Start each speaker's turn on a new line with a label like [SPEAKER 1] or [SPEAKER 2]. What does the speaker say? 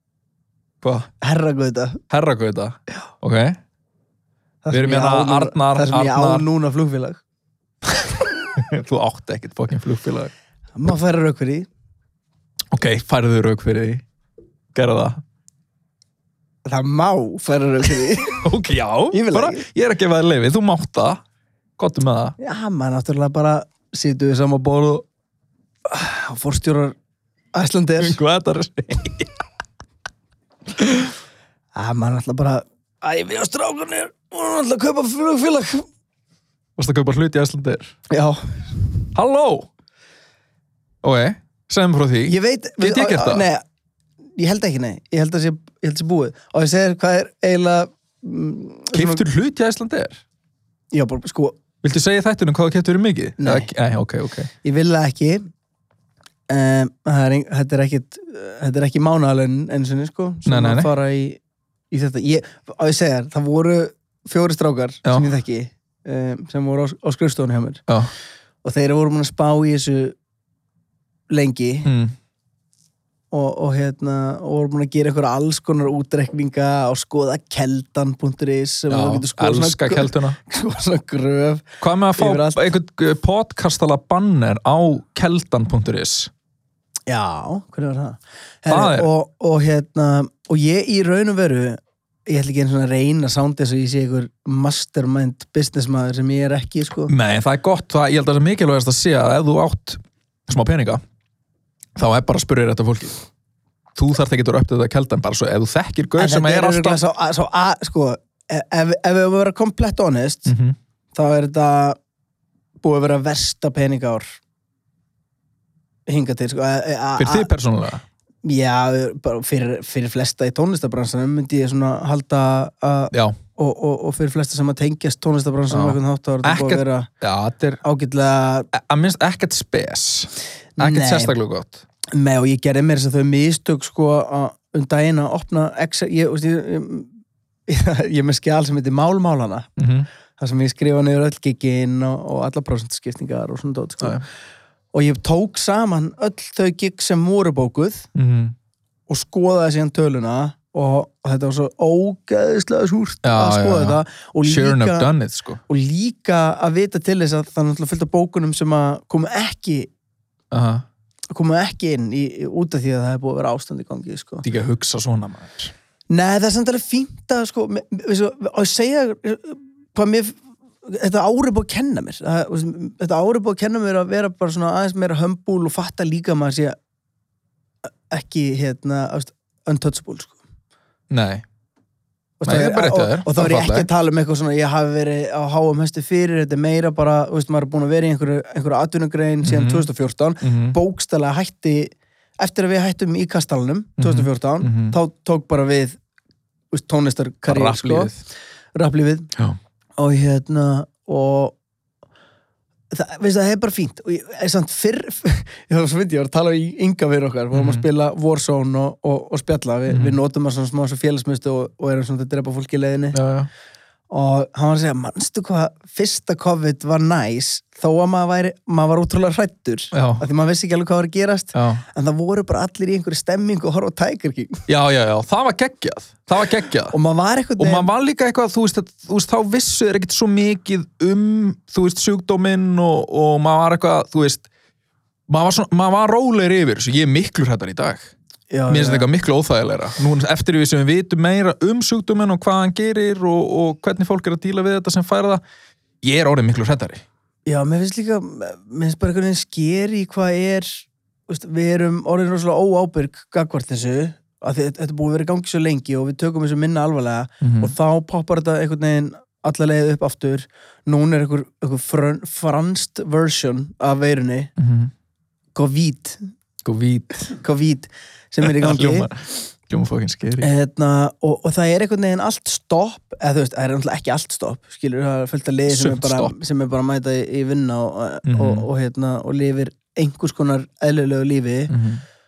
[SPEAKER 1] Hvað?
[SPEAKER 2] herragauta.
[SPEAKER 1] Herra Gauta? Já. Ok. Við
[SPEAKER 2] Það sem
[SPEAKER 1] erum
[SPEAKER 2] ég
[SPEAKER 1] hérna
[SPEAKER 2] á núna-
[SPEAKER 1] Arnar,
[SPEAKER 2] Það sem ég á
[SPEAKER 1] Arnar.
[SPEAKER 2] núna flugfélag.
[SPEAKER 1] Þú átti ekkert fokkin flugfélag.
[SPEAKER 2] Maður færa rauk fyrir því.
[SPEAKER 1] Ok, færðu rauk fyrir því. Gerðu það.
[SPEAKER 2] Það má færa rauk fyrir því.
[SPEAKER 1] Ok, já.
[SPEAKER 2] Ég vil
[SPEAKER 1] bara,
[SPEAKER 2] ekki.
[SPEAKER 1] Ég er að gefa þér leifi, þú mátt það. Gottum með það.
[SPEAKER 2] Já, maður náttúrulega bara situr við saman bóð og Ah, forstjórar Æslandir.
[SPEAKER 1] Hvað þetta er að segja?
[SPEAKER 2] Já, maður náttúrulega bara, æ, við á strákunir, maður náttúrulega að kaupa flugfélag.
[SPEAKER 1] Varst að kaupa hluti í Æslandir?
[SPEAKER 2] Já,
[SPEAKER 1] Halló! Ok, segjum frá því.
[SPEAKER 2] ég veit...
[SPEAKER 1] Get ég gert það?
[SPEAKER 2] Nei, ég held ekki, nei. Ég held að sé, ég held að sé búið. Og ég segir hvað er eiginlega... mm, svona-
[SPEAKER 1] Keiftur hluti í Æslandir?
[SPEAKER 2] Já, bara sko,
[SPEAKER 1] Viltu segja þættunum hvað þú keiftur í mikið?
[SPEAKER 2] Nei.
[SPEAKER 1] Eða- Nei, ok, ok.
[SPEAKER 2] ég vil það ekki um, það er, ein- þetta er ekkit þetta er ekki mánaðalun eins og niður sko sem
[SPEAKER 1] Nei, nei,
[SPEAKER 2] að
[SPEAKER 1] nei.
[SPEAKER 2] fara í, í þetta ég, á ég segja þér, það voru fjóri strákar
[SPEAKER 1] Já.
[SPEAKER 2] sem ég þekki um, sem voru á, á skrifstofunni hjá mér
[SPEAKER 1] Já.
[SPEAKER 2] og þeir voru múin að spá í þessu lengi
[SPEAKER 1] Mm.
[SPEAKER 2] og, og hérna og voru múin að gera eitthvað alls konar útrekninga og skoða keldan.is sem þú getur skoða
[SPEAKER 1] elska
[SPEAKER 2] gr-
[SPEAKER 1] kelduna
[SPEAKER 2] skoða svona gröf
[SPEAKER 1] Hvað með að fá
[SPEAKER 2] Yfir allt.
[SPEAKER 1] einhvern podcastala banner á keldan.is
[SPEAKER 2] Já, hvernig var það?
[SPEAKER 1] Það er-
[SPEAKER 2] og, og hérna, og ég í raun og veru, ég ætla ekki einu svona að reyna að sándi þess að ég sé einhver mastermind businessmaður sem ég er ekki, sko.
[SPEAKER 1] Nei, það er gott, það, ég held að það er mikilvægast að sé að ef þú átt smá peninga þá er bara að spyrja þetta fólki Þú þarft ekki að upptöðu þetta keldan bara svo ef þú þekkir gauð sem
[SPEAKER 2] þetta
[SPEAKER 1] er
[SPEAKER 2] örugglega
[SPEAKER 1] alltaf
[SPEAKER 2] Sá, að- sá, að, sko, ef, ef ef við höfum að vera komplett honest,
[SPEAKER 1] mm
[SPEAKER 2] þá er þetta búið að vera versta peningár hinga til, sko. að- að-
[SPEAKER 1] Fyrir þið persónulega
[SPEAKER 2] Já, bara fyrir, fyrir flesta í tónlistabransanum myndi ég svona halda að
[SPEAKER 1] Já,
[SPEAKER 2] og, og, og fyrir flesta sem að tengjast tónlistabransanum
[SPEAKER 1] Já.
[SPEAKER 2] einhvern hátt að þetta búið
[SPEAKER 1] Ekkert-
[SPEAKER 2] að vera
[SPEAKER 1] já þetta er
[SPEAKER 2] ágætlega
[SPEAKER 1] að minnst ekkert spes ekkert
[SPEAKER 2] Nei.
[SPEAKER 1] sérstaklega gott
[SPEAKER 2] með og ég gerði mér þess að þau mistök sko að um daginn að opna Excel, ég, veist, ég, ég, ég er með skjál sem heitir Málmálana
[SPEAKER 1] mm -hmm.
[SPEAKER 2] þar sem ég skrifa niður öll giginn og, og alla prósentaskiptingar og svona dót sko. og ég tók saman öll þau gig sem voru bókuð
[SPEAKER 1] mhm.
[SPEAKER 2] og skoðaði síðan töluna og þetta var svo ógeðislega súrt
[SPEAKER 1] Já,
[SPEAKER 2] að
[SPEAKER 1] já,
[SPEAKER 2] skoða
[SPEAKER 1] já.
[SPEAKER 2] þetta og
[SPEAKER 1] Sure enough
[SPEAKER 2] líka,
[SPEAKER 1] done it sko
[SPEAKER 2] og líka að vita til þess að það er náttúrulega fullt af bókunum sem að komu ekki
[SPEAKER 1] Aha.
[SPEAKER 2] koma ekki inn í, í, út af því að það er búið að vera ástand í gangi sko.
[SPEAKER 1] Þetta er ekki að hugsa svona maður
[SPEAKER 2] Nei, það er samt alveg fínt að sko, me- me- veist þú, að segja eh, hvað mér þetta ári búið að kenna mér það, veist, þetta ári búið að kenna mér að vera bara svona aðeins meira hömbúl og fatta líka að maður sé ekki hérna, þú veist, untouchable sko.
[SPEAKER 1] Nei,
[SPEAKER 2] Þú veist,
[SPEAKER 1] Nei,
[SPEAKER 2] það
[SPEAKER 1] það er bara rétt hjá
[SPEAKER 2] og,
[SPEAKER 1] þér.
[SPEAKER 2] og þá
[SPEAKER 1] Það er
[SPEAKER 2] er ég ekki
[SPEAKER 1] fallegt.
[SPEAKER 2] að tala um eitthvað svona ég hafi verið á háum hestu fyrir þetta er meira bara, þú veist, maður er búin að vera í einhverju, einhverju atvinnugrein síðan
[SPEAKER 1] Mhm.
[SPEAKER 2] 2014
[SPEAKER 1] mm
[SPEAKER 2] bókstælega hætti eftir að við hættum í kastalunum 2014,
[SPEAKER 1] Mhm.
[SPEAKER 2] þá tók bara við úst, tónlistarkarriér sko,
[SPEAKER 1] rapplíðið
[SPEAKER 2] rapplífið
[SPEAKER 1] Já.
[SPEAKER 2] og hérna og það, veist, það er bara fínt og ég, ég samt fyrr ég var svo myndi, ég var að tala í ynga við okkar vorum
[SPEAKER 1] Mhm.
[SPEAKER 2] að spila Warzone og, og, og spjalla Vi,
[SPEAKER 1] Mhm.
[SPEAKER 2] við notum að svona smá svo félagsmyndstu og, og erum svona að drepa fólki í
[SPEAKER 1] Já,
[SPEAKER 2] leiðinni
[SPEAKER 1] já
[SPEAKER 2] og hann var að segja, manstu hvað fyrsta COVID var næs þó að maður, væri, maður var útrúlega hrættur
[SPEAKER 1] Já.
[SPEAKER 2] af því maður vissi ekki alveg hvað var að gerast
[SPEAKER 1] Já.
[SPEAKER 2] en það voru bara allir í einhverju stemmingu og horfa á Tiger King
[SPEAKER 1] já, já, já, það var geggjað Það var geggjað
[SPEAKER 2] og maður var eitthvað
[SPEAKER 1] Og maður var líka eitthvað, þú veist, að, þú veist þá vissu er ekkert svo mikið um, þú veist, sjúkdóminn og, og maður var eitthvað, þú veist, maður var, svona, maður var rólegir yfir, svo ég er miklu hrættar í dag.
[SPEAKER 2] já,
[SPEAKER 1] Mér finnst
[SPEAKER 2] já.
[SPEAKER 1] þetta eitthvað miklu óþægilegra. Nú eftir við sem við vitum meira um sjúkdóminn og hvað hann gerir og, og hvernig fólk er að díla við þetta sem færa það, ég er orðið miklu hrættari.
[SPEAKER 2] já, mér finnst líka mér finnst bara einhvern veginn skeri hvað er veist, við erum orðin rosalega óábyrg gagvart þessu að þetta þetta er búið að vera í gangi svo lengi og við tökum þessu minna alvarlega
[SPEAKER 1] Mm.
[SPEAKER 2] og þá poppar þetta einhvern veginn alla leið upp aftur núna er einhver, einhver fran, franst version af veirunni
[SPEAKER 1] -hmm.
[SPEAKER 2] COVID
[SPEAKER 1] Mhm. sko vít
[SPEAKER 2] COVID sem er í gangi
[SPEAKER 1] hljóma, hljóma fókin skeri
[SPEAKER 2] hérna, og, og það er einhvern veginn allt stopp eða þú veist, það er náttúrulega ekki allt stopp skilur, það er fullt af liði sem er,
[SPEAKER 1] Sumt
[SPEAKER 2] bara,
[SPEAKER 1] stopp.
[SPEAKER 2] sem er bara að mæta í, í vinna og,
[SPEAKER 1] Mhm.
[SPEAKER 2] og, og, hérna, og lifir einhvers konar eðlilegu lífi
[SPEAKER 1] mm